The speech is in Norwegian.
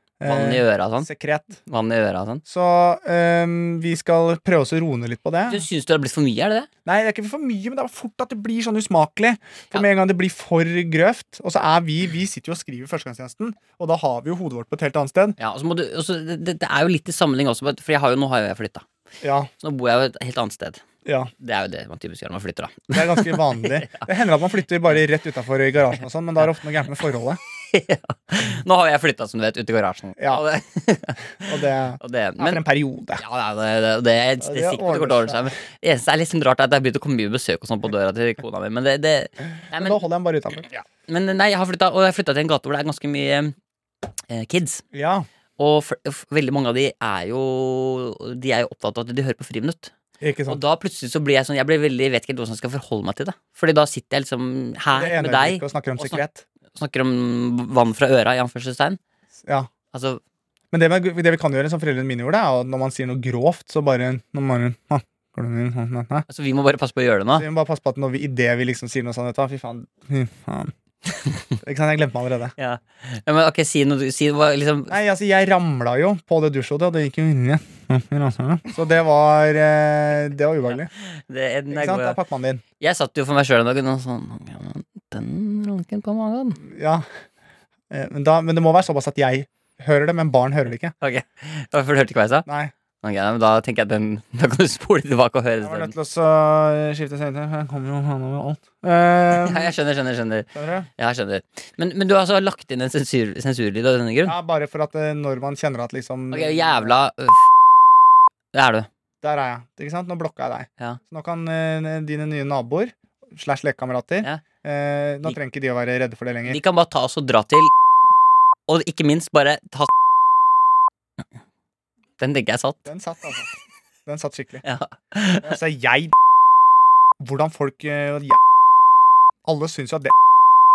Vann i Eh, øra og sånn. Sekret. Vann i øra og sånn. Så eh, vi skal prøve oss å roe ned litt på det. Du syns du det har blitt for mye, er det det? Nei, det er ikke for mye, men det er fort at det blir sånn usmakelig. For Ja. med en gang det blir for grøvt Og så er vi Vi sitter jo og skriver førstegangstjenesten, og da har vi jo hodet vårt på et helt annet sted. Ja, og så må du og så- det, det er jo litt i sammenheng også, for jeg har jo, nå har jo jeg flytta. Ja, Så nå bor jeg jo et helt annet sted. ja Det er jo det man typisk gjør når man flytter, da. Det er ganske vanlig. Det hender at man flytter bare rett utafor garasjen, og sånn, men da er det ofte noe gærent med forholdet. Nå har jeg flytta, som du vet, ut i garasjen. Ja. Og det, Og det er og det, for men en periode. ja, ja, det, det, det, er- det, det er sikkert det går til å ordne ordner seg. Men det eneste er liksom rart, er at det har begynt å komme mye besøk og sånn på døra til kona mi. Men det, det nei, Men men, da holder jeg den bare utafor. men nei, jeg har flytta, og jeg har flytta til en gate hvor det er ganske mye eh, kids. Ja. Og f f veldig mange av de er jo De er jo opptatt av at de hører på Friminutt. Ikke Og sant. da plutselig så blir jeg sånn Jeg blir veldig, jeg vet ikke helt hvordan jeg skal forholde meg til det. Fordi da sitter jeg liksom her Det ene med deg øyeblikket og snakker om og sikkerhet. og snakker om vann fra øra, i anførselstegn. Ja. Altså, Men det, med, det vi kan gjøre, som foreldrene mine gjorde, er at når man sier noe grovt, så bare når man, ha, går det ned, ha, ha, ha. altså, vi må bare passe på å gjøre det nå. Så vi må bare passe på at når vi, i det vi liksom sier noe sånt, vet du, fy faen. Fy faen. Ikke sant, Jeg glemte meg allerede. Ja. Ja, men ok, si noe, si hva liksom Nei, altså, jeg ramla jo på det dusjhodet, og det gikk jo inn igjen. Så det var eh, Det var ubehagelig. det, er- den er Ikke sant? god, Det ja. er pakkemannen din. Jeg satt jo for meg sjøl en dag og sånn ja, men Den runken på magen. Ja. Eh, Men, da, men det må være såpass at jeg hører det, men barn hører det ikke. Ok, For du hørte ikke hva jeg sa? Nei. Ok, nei, men Da tenker jeg at den Da kan du spole tilbake og høre Jeg var nødt den. til å så eh, skifte sendetid, for jeg kommer jo faen over alt. Eh, Ja, jeg skjønner, skjønner, skjønner. skjønner du? Ja, jeg skjønner. Men, men du har altså lagt inn en sensur, sensurlyd av denne grunn? Ja, bare for at eh, når man kjenner at liksom Ok, jævla øh, f... Det er du. Der er jeg. Ikke sant? Nå blokka jeg deg. Ja. Så nå kan eh, dine nye naboer slash lekekamerater Ja. eh, Nå De- trenger ikke de å være redde for det lenger. De kan bare ta oss og dra til Og ikke minst bare ta Den tenker jeg er satt. Den satt, altså. Den satt skikkelig. Ja. Altså, jeg Hvordan folk eh, jeg, Alle syns jo at det